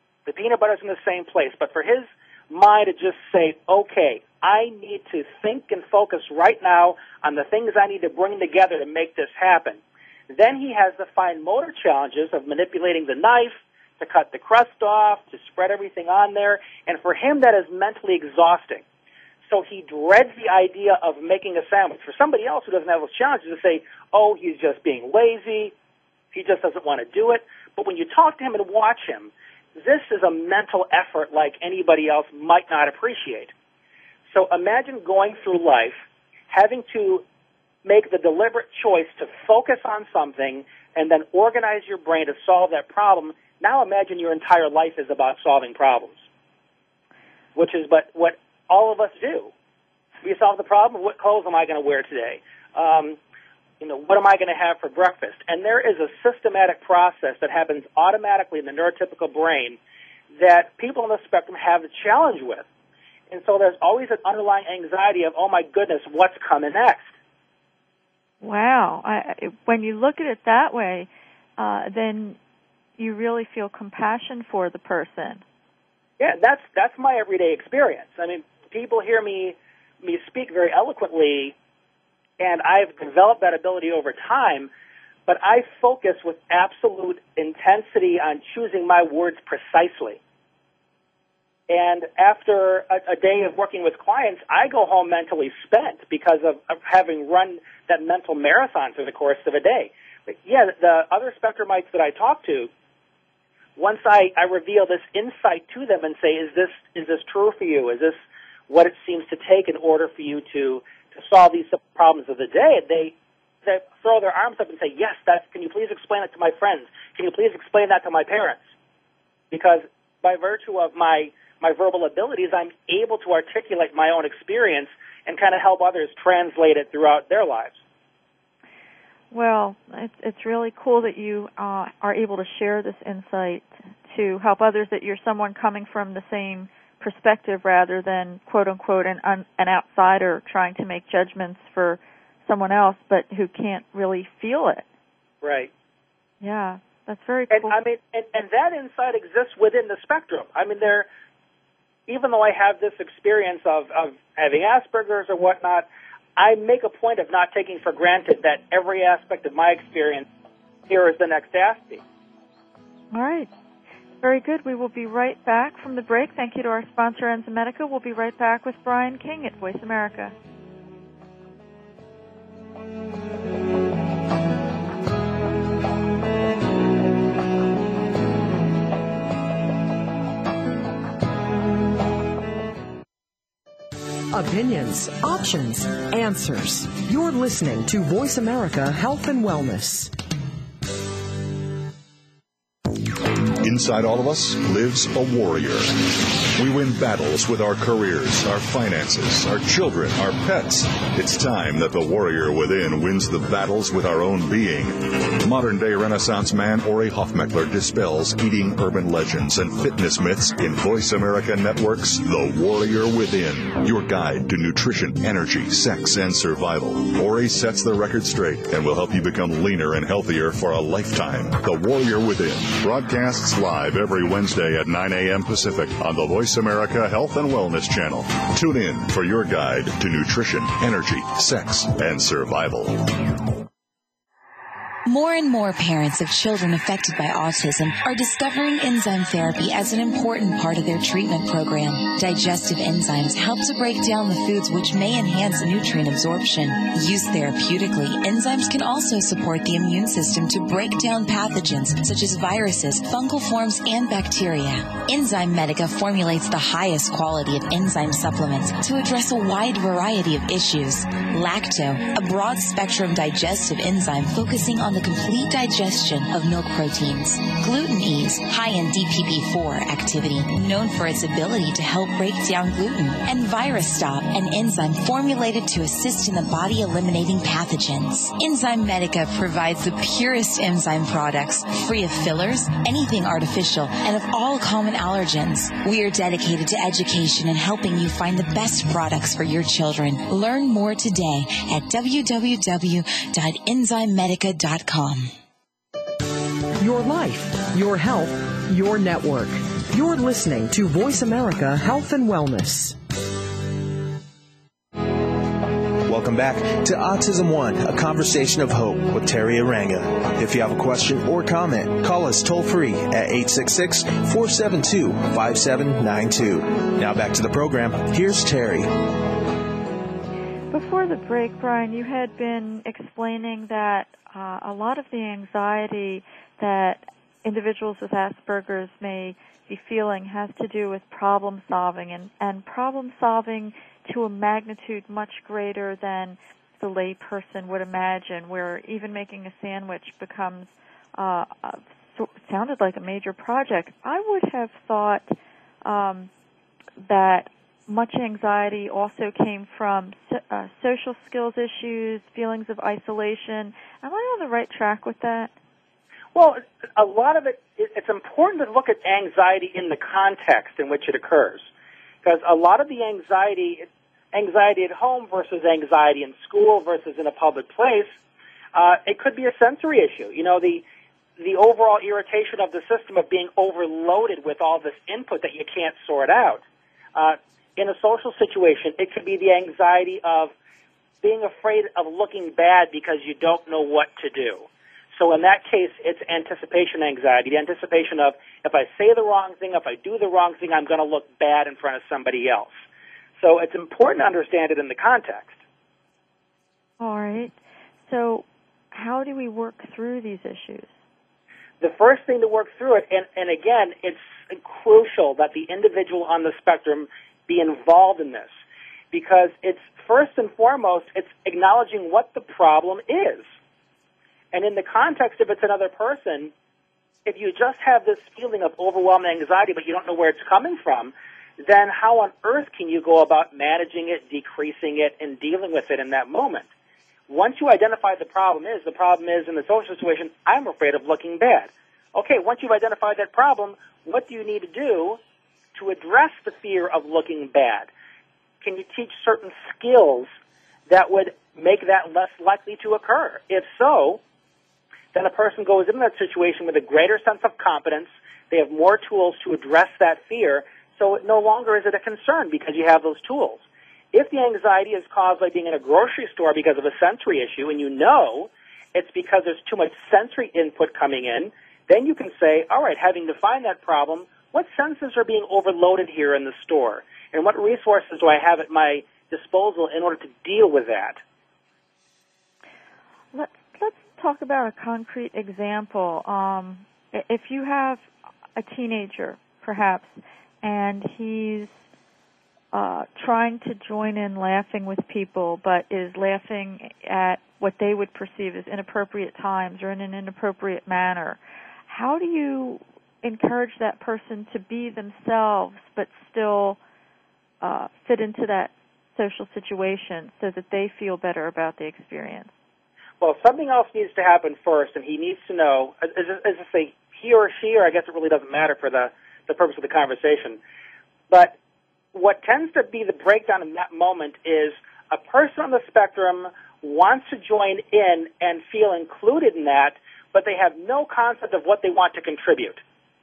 The peanut butter is in the same place, but for his mind to just say, okay, I need to think and focus right now on the things I need to bring together to make this happen. Then he has the fine motor challenges of manipulating the knife to cut the crust off, to spread everything on there, and for him that is mentally exhausting. So he dreads the idea of making a sandwich. For somebody else who doesn't have those challenges to say, oh, he's just being lazy, he just doesn't want to do it. But when you talk to him and watch him, this is a mental effort like anybody else might not appreciate. So imagine going through life having to make the deliberate choice to focus on something and then organize your brain to solve that problem. Now imagine your entire life is about solving problems. which is but what all of us do. We solve the problem. Of what clothes am I going to wear today? Um, you know, what am I going to have for breakfast? And there is a systematic process that happens automatically in the neurotypical brain that people on the spectrum have a challenge with. And so there's always an underlying anxiety of, oh my goodness, what's coming next? Wow. I, when you look at it that way, uh, then you really feel compassion for the person. Yeah, that's that's my everyday experience. I mean, people hear me me speak very eloquently, and I've developed that ability over time. But I focus with absolute intensity on choosing my words precisely. And after a, a day of working with clients, I go home mentally spent because of, of having run that mental marathon through the course of a day. But yeah, the other spectrumites that I talk to, once I, I reveal this insight to them and say, is this, is this true for you? Is this what it seems to take in order for you to, to solve these problems of the day? They, they throw their arms up and say, yes, that's, can you please explain it to my friends? Can you please explain that to my parents? Because by virtue of my, my verbal abilities, I'm able to articulate my own experience and kind of help others translate it throughout their lives. Well, it's it's really cool that you uh, are able to share this insight to help others. That you're someone coming from the same perspective rather than quote unquote an an outsider trying to make judgments for someone else, but who can't really feel it. Right. Yeah, that's very cool. And I mean, and, and that insight exists within the spectrum. I mean, there. Even though I have this experience of of having Asperger's or whatnot, I make a point of not taking for granted that every aspect of my experience here is the next Aspie. All right. Very good. We will be right back from the break. Thank you to our sponsor, Enzymedica. We'll be right back with Brian King at Voice America. Opinions, options, answers. You're listening to Voice America Health and Wellness. Inside all of us lives a warrior. We win battles with our careers, our finances, our children, our pets. It's time that the warrior within wins the battles with our own being. Modern day Renaissance man Ori Hofmekler dispels eating urban legends and fitness myths in Voice America Network's The Warrior Within, your guide to nutrition, energy, sex, and survival. Ori sets the record straight and will help you become leaner and healthier for a lifetime. The Warrior Within broadcasts live every Wednesday at 9 a.m. Pacific on the Voice America Health and Wellness channel. Tune in for your guide to nutrition, energy, sex, and survival. More and more parents of children affected by autism are discovering enzyme therapy as an important part of their treatment program. Digestive enzymes help to break down the foods which may enhance nutrient absorption. Used therapeutically, enzymes can also support the immune system to break down pathogens such as viruses, fungal forms, and bacteria. Enzymedica formulates the highest quality of enzyme supplements to address a wide variety of issues. Lacto, a broad spectrum digestive enzyme focusing on the complete digestion of milk proteins. Gluten Ease, high in DPP4 activity, known for its ability to help break down gluten. And ViraStop, an enzyme formulated to assist in the body eliminating pathogens. Enzymedica provides the purest enzyme products, free of fillers, anything artificial, and of all common allergens. We are dedicated to education and helping you find the best products for your children. Learn more today at Your life, your health, your network. You're listening to Voice America Health and Wellness. Welcome back to Autism One, a conversation of hope with Teri Arranga. If you have a question or comment, call us toll free at 866 472 5792. Now back to the program. Here's Teri. Before the break, Brian, you had been explaining that uh, a lot of the anxiety that individuals with Asperger's may be feeling has to do with problem solving and, and problem solving to a magnitude much greater than the layperson would imagine, where even making a sandwich becomes uh, so, sounded like a major project. I would have thought um, that much anxiety also came from uh, social skills issues, feelings of isolation. Am I on the right track with that? Well, a lot of it, it's important to look at anxiety in the context in which it occurs. Because a lot of the anxiety, anxiety at home versus anxiety in school versus in a public place, uh, it could be a sensory issue. You know, the, the overall irritation of the system of being overloaded with all this input that you can't sort out. Uh, in a social situation, it could be the anxiety of being afraid of looking bad because you don't know what to do. So in that case, it's anticipation anxiety, the anticipation of if I say the wrong thing, if I do the wrong thing, I'm going to look bad in front of somebody else. So it's important to understand it in the context. All right. So how do we work through these issues? The first thing to work through it, and, and again, it's crucial that the individual on the spectrum be involved in this because it's first and foremost, it's acknowledging what the problem is. And in the context, if it's another person, if you just have this feeling of overwhelming anxiety, but you don't know where it's coming from, then how on earth can you go about managing it, decreasing it, and dealing with it in that moment? Once you identify the problem is, the problem is in the social situation, I'm afraid of looking bad. Okay, once you've identified that problem, what do you need to do to address the fear of looking bad? Can you teach certain skills that would make that less likely to occur? If so, then a person goes into that situation with a greater sense of competence. They have more tools to address that fear, so no longer is it a concern because you have those tools. If the anxiety is caused by being in a grocery store because of a sensory issue and you know it's because there's too much sensory input coming in, then you can say, all right, having defined that problem, what senses are being overloaded here in the store? And what resources do I have at my disposal in order to deal with that? Let's, let's talk about a concrete example. Um, if you have a teenager, perhaps, and he's uh, trying to join in laughing with people, but is laughing at what they would perceive as inappropriate times or in an inappropriate manner, how do you encourage that person to be themselves but still uh, fit into that social situation so that they feel better about the experience? Well, something else needs to happen first, and he needs to know, as, I say, he or she, or I guess it really doesn't matter for the, the purpose of the conversation. But what tends to be the breakdown in that moment is a person on the spectrum wants to join in and feel included in that, but they have no concept of what they want to contribute.